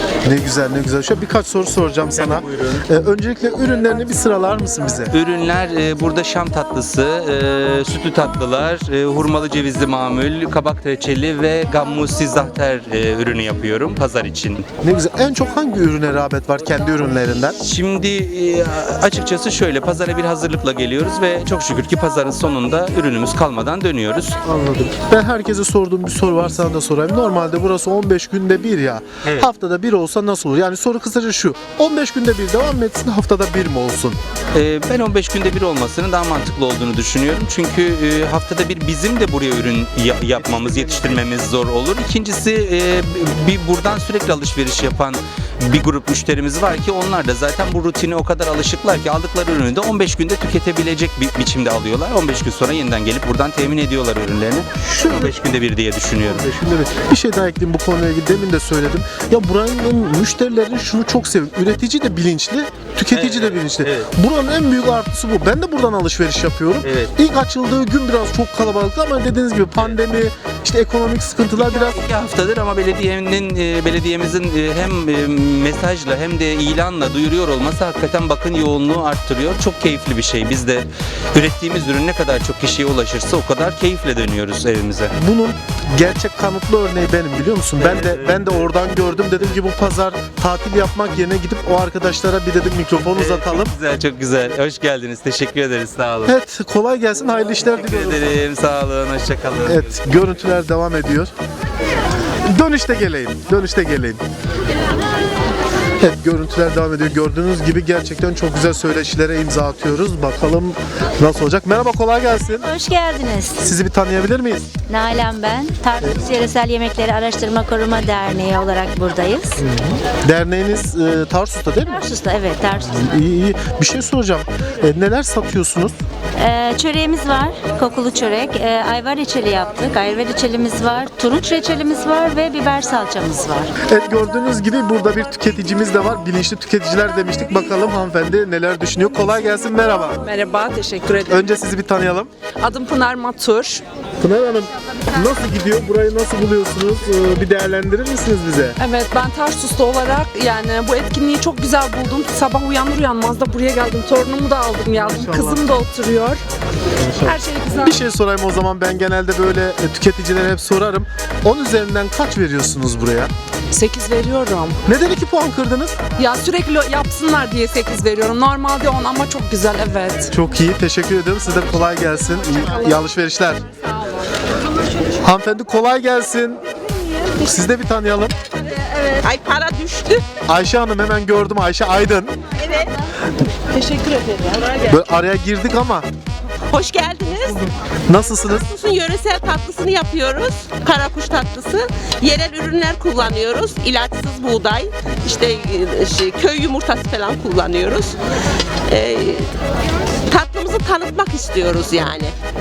Ne güzel ne güzel. Şöyle birkaç soru soracağım sana. Ee, öncelikle ürünlerini bir sıralar mısın bize? Ürünler e, burada şam tatlısı, e, sütlü tatlılar, e, hurmalı cevizli mamul, kabak reçeli ve gammusi zahter e, ürünü yapıyorum pazar için. Ne güzel. En çok hangi ürüne rağbet var kendi ürünlerinden? Şimdi e, açıkçası şöyle pazara bir hazırlıkla geliyoruz ve çok şükür ki pazarın sonunda ürünümüz kalmadan dönüyoruz. Anladım. Ben herkese sorduğum bir soru var sana da sorayım. Normalde burası 15 günde bir ya. Evet. Haftada bir olsa nasıl olur? Yani soru kısaca şu. 15 günde bir devam mı etsin haftada bir mi olsun? Ee, Ben 15 günde bir olmasının daha mantıklı olduğunu düşünüyorum. Çünkü e, haftada bir bizim de buraya ürün ya- yapmamız, yetiştirmemiz zor olur. İkincisi e, bir buradan sürekli alışveriş yapan bir grup müşterimiz var ki onlar da zaten bu rutine o kadar alışıklar ki aldıkları ürünü de 15 günde tüketebilecek bir biçimde alıyorlar. 15 gün sonra yeniden gelip buradan temin ediyorlar ürünlerini. 15 günde bir diye düşünüyorum. 15 günde bir. Bir şey daha ekleyeyim bu konuyla ilgili. Demin de söyledim. Ya buranın müşterilerin şunu çok seviyor. Üretici de bilinçli, tüketici de bilinçli. evet. Buranın en büyük artısı bu. Ben de buradan alışveriş yapıyorum. Evet. İlk açıldığı gün biraz çok kalabalıktı ama dediğiniz gibi pandemi, işte ekonomik sıkıntılar biraz İki haftadır ama belediyenin e, belediyemizin e, hem e, mesajla hem de ilanla duyuruyor olması hakikaten bakın yoğunluğu arttırıyor. Çok keyifli bir şey. Biz de ürettiğimiz ürün ne kadar çok kişiye ulaşırsa o kadar keyifle dönüyoruz evimize. bunun gerçek kanıtlı örneği benim biliyor musun? Ben de ben de oradan gördüm. Dedim ki bu pazar tatil yapmak yerine gidip o arkadaşlara bir dedim mikrofon uzatalım. Çok güzel, çok güzel. Hoş geldiniz. Teşekkür ederiz. Sağ olun. Evet, kolay gelsin. Hayırlı işler Teşekkür diliyorum. ederim. Sağ olun. Hoşça kalın. Evet, görüntüler devam ediyor. Dönüşte geleyim. Dönüşte geleyim. Evet, görüntüler devam ediyor. Gördüğünüz gibi gerçekten çok güzel söyleşilere imza atıyoruz. Bakalım nasıl olacak. Merhaba, kolay gelsin. Hoş geldiniz. Sizi bir tanıyabilir miyiz? Nalan ben. Tarsus Yöresel Yemekleri Araştırma Koruma Derneği olarak buradayız. Derneğiniz e, Tarsus'ta değil mi? Tarsus'ta evet Tarsus'ta. İyi iyi. Bir şey soracağım. E, neler satıyorsunuz? Ee, çöreğimiz var. Kokulu çörek. Ee, ayva reçeli yaptık. Ayva reçelimiz var. Turunç reçelimiz var ve biber salçamız var. Evet gördüğünüz gibi burada bir tüketicimiz de var. Bilinçli tüketiciler demiştik. Bakalım hanımefendi neler düşünüyor. Kolay gelsin. Merhaba. Merhaba, teşekkür ederim. Önce sizi bir tanıyalım. Adım Pınar Matur. Pınar Hanım nasıl gidiyor? Burayı nasıl buluyorsunuz? Ee, bir değerlendirir misiniz bize? Evet, ben Tarsus'ta olarak yani bu etkinliği çok güzel buldum. Sabah uyanır uyanmaz da buraya geldim. Torunumu da aldım geldim. Maşallah. Kızım da oturuyor. Her şey güzel. Bir şey sorayım o zaman ben genelde böyle e, tüketicilere hep sorarım. 10 üzerinden kaç veriyorsunuz buraya? 8 veriyorum. Neden 2 puan kırdınız? Ya sürekli yapsınlar diye 8 veriyorum. Normalde 10 ama çok güzel evet. Çok iyi. Teşekkür ederim. Size kolay gelsin. İyi, iyi alışverişler. Hanımefendi kolay gelsin. Siz de bir tanıyalım. Ay para düştü. Ayşe Hanım hemen gördüm. Ayşe Aydın. Teşekkür ederim. Böyle araya girdik ama Hoş geldiniz. Nasılsınız? Tarsus'un yöresel tatlısını yapıyoruz. Karakuş tatlısı. Yerel ürünler kullanıyoruz. İlaçsız buğday, işte şey, köy yumurtası falan kullanıyoruz. Ee, tatlımızı tanıtmak istiyoruz yani.